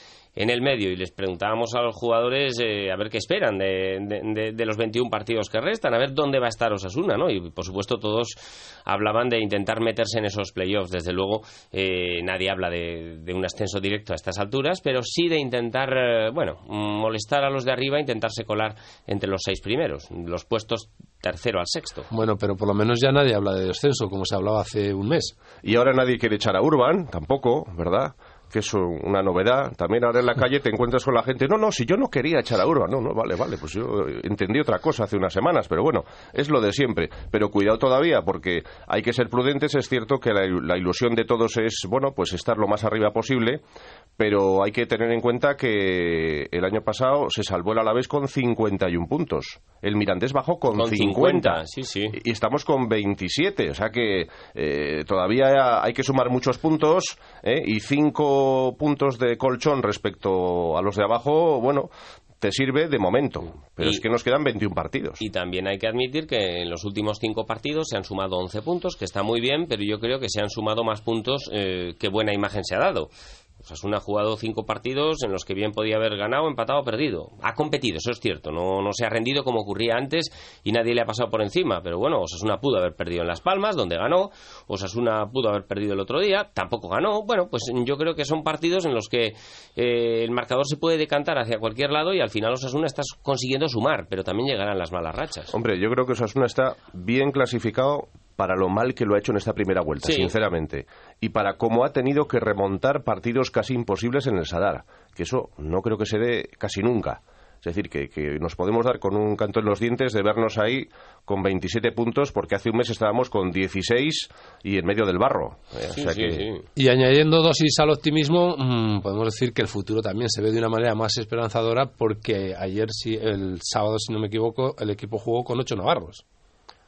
en el medio y les preguntábamos a los jugadores eh, a ver qué esperan de, de- de- de los 21 partidos que restan, a ver dónde va a estar Osasuna, ¿no? Y por supuesto todos hablaban de intentar meterse en esos playoffs. Desde luego eh, nadie habla de, de un ascenso directo a estas alturas, pero sí de intentar, eh, bueno, molestar a los de arriba, intentarse colar entre los seis primeros, los puestos tercero al sexto. Bueno, pero por lo menos ya nadie habla de descenso, como se hablaba hace un mes. Y ahora nadie quiere echar a Urban, tampoco, ¿verdad? Que es una novedad. También ahora en la calle te encuentras con la gente, no, no, si yo no quería echar a Urban, no, no, vale, vale, pues yo entendí otra cosa hace unas semanas, pero bueno, es lo de siempre. Pero cuidado todavía, porque hay que ser prudentes, es cierto que la, la ilusión de todos es, bueno, pues estar lo más arriba posible, pero hay que tener en cuenta que el año pasado se salvó el Alavés con 51 puntos. El Mirandés bajó con, Con 50, sí, sí. y estamos con 27, o sea que eh, todavía hay que sumar muchos puntos ¿eh? y cinco puntos de colchón respecto a los de abajo, bueno, te sirve de momento, pero Y- es que nos quedan 21 partidos. Y también hay que admitir que en los últimos cinco partidos se han sumado 11 puntos, que está muy bien, pero yo creo que se han sumado más puntos eh, que buena imagen se ha dado. Osasuna ha jugado cinco partidos en los que bien podía haber ganado, empatado o perdido. Ha competido, eso es cierto. No, no se ha rendido como ocurría antes y nadie le ha pasado por encima. Pero bueno, Osasuna pudo haber perdido en Las Palmas, donde ganó. Osasuna pudo haber perdido el otro día, tampoco ganó. Bueno, pues yo creo que son partidos en los que eh, el marcador se puede decantar hacia cualquier lado y al final Osasuna está consiguiendo sumar, pero también llegarán las malas rachas. Hombre, yo creo que Osasuna está bien clasificado para lo mal que lo ha hecho en esta primera vuelta, Sí. sinceramente. Y para cómo ha tenido que remontar partidos casi imposibles en el Sadar. Que eso no creo que se dé casi nunca. Es decir, que, que nos podemos dar con un canto en los dientes de vernos ahí con 27 puntos, porque hace un mes estábamos con 16 y en medio del barro. Eh, o Sí, sea sí, que- sí. Y añadiendo dosis al optimismo, mm, podemos decir que el futuro también se ve de una manera más esperanzadora porque ayer, sí, el sábado, si no me equivoco, el equipo jugó con ocho navarros.